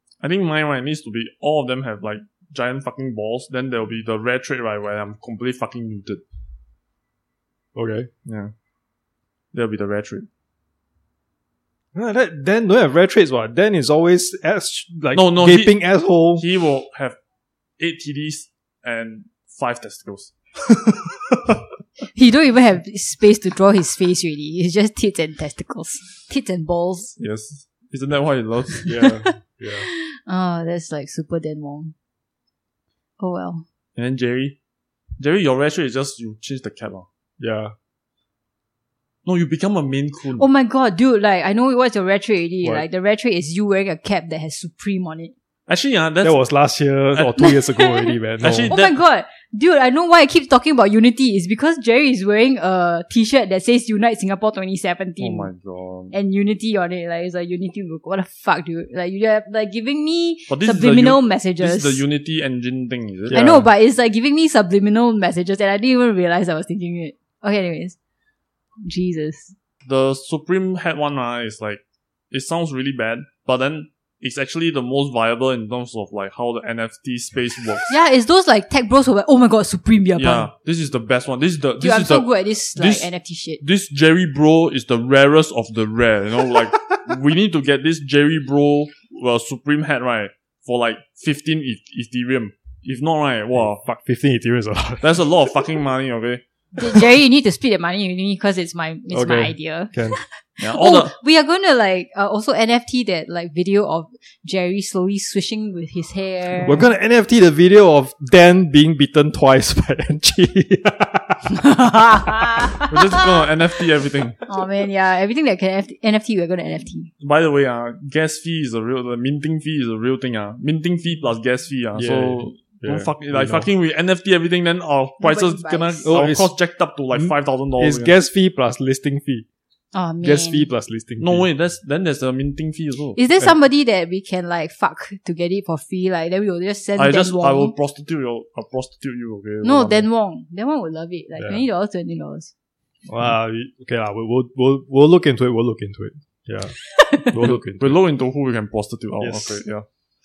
I think mine right needs to be all of them have like giant fucking balls. Then there will be the rare trait right where I'm completely fucking muted. Okay. Yeah, there'll be the rare trait. No, that, Dan don't have red traits. What Dan is always ass, like No, no, gaping asshole. He will have eight TDs and five testicles. He don't even have space to draw his face really. It's just tits and testicles. Tits and balls. Yes. Isn't that why he loves? yeah, yeah. Oh, that's like super Dan Wong. Oh well. And then Jerry. Jerry, your ratio is just you change the cap. ah. Yeah. No, you become a main coon. Oh my god, dude, like I know what's your retro already. What? Like the retro is you wearing a cap that has Supreme on it. actually, yeah, that's That was last year or two years ago already, man. No. Actually- Oh That- my god. Dude, I know why I keep talking about unity is because Jerry is wearing a t-shirt that says Unite Singapore oh 2017 my god. and unity on it. Like it's a unity look. What the fuck, dude? Like you have like giving me But this is the subliminal This messages. is the Unity engine thing, is it? Yeah. I know, but it's like giving me subliminal messages and I didn't even realize I was thinking it. Okay, anyways. Jesus. The Supreme Head one ah, is like it sounds really bad, but then it's actually the most viable in terms of like how the NFT space works. Yeah, it's those like tech bros who are like, oh my god, Supreme yeah, Yeah, bun. This is the best one. This is the this Dude, I'm is so the good at this like this- NFT shit. this Jerry Bro is the rarest of the rare. You know, like we need to get this Jerry Bro uh, Supreme Head right for like fifteen E- Ethereum. If not, right, wow, fuck, fifteen Ethereum is ah. a lot. that's a lot of fucking money. Okay, Jerry, you need to split the money with me because it's my it's my Okay. idea. Can yeah, all oh, the we are gonna like uh, also NFT that like video of Jerry slowly swishing with his hair. We're gonna NFT the video of Dan being beaten twice by Angie. we're just gonna NFT everything. oh man, yeah, everything that can F- NFT, we're gonna NFT. By the way, uh, gas fee is a real the minting fee is a real thing. Uh. minting fee plus gas fee. Uh. Yeah, so yeah, don't fuck you like know. fucking we NFT everything. Then our prices buys. gonna Oh, our it's- cost jacked up to like Hmm? five thousand dollars. it's gas fee plus listing fee. Oh man. Gas fee plus listing. No fee. way. That's then there's a minting fee as well. Is there somebody that we can like fuck to get it for free? Like then we will just send I Dan just Wong. I will prostitute you. I'll prostitute you. Okay. no, Hold on. Dan Wong. Dan Wong would love it. Like Yeah. twenty dollars, twenty dollars. Wow. we- uh, Okay, lah. We'll, we'll we'll we'll look into it. We'll look into it. Yeah. we'll look into we it. look into who we can prostitute. out. Yes. Okay. Yeah.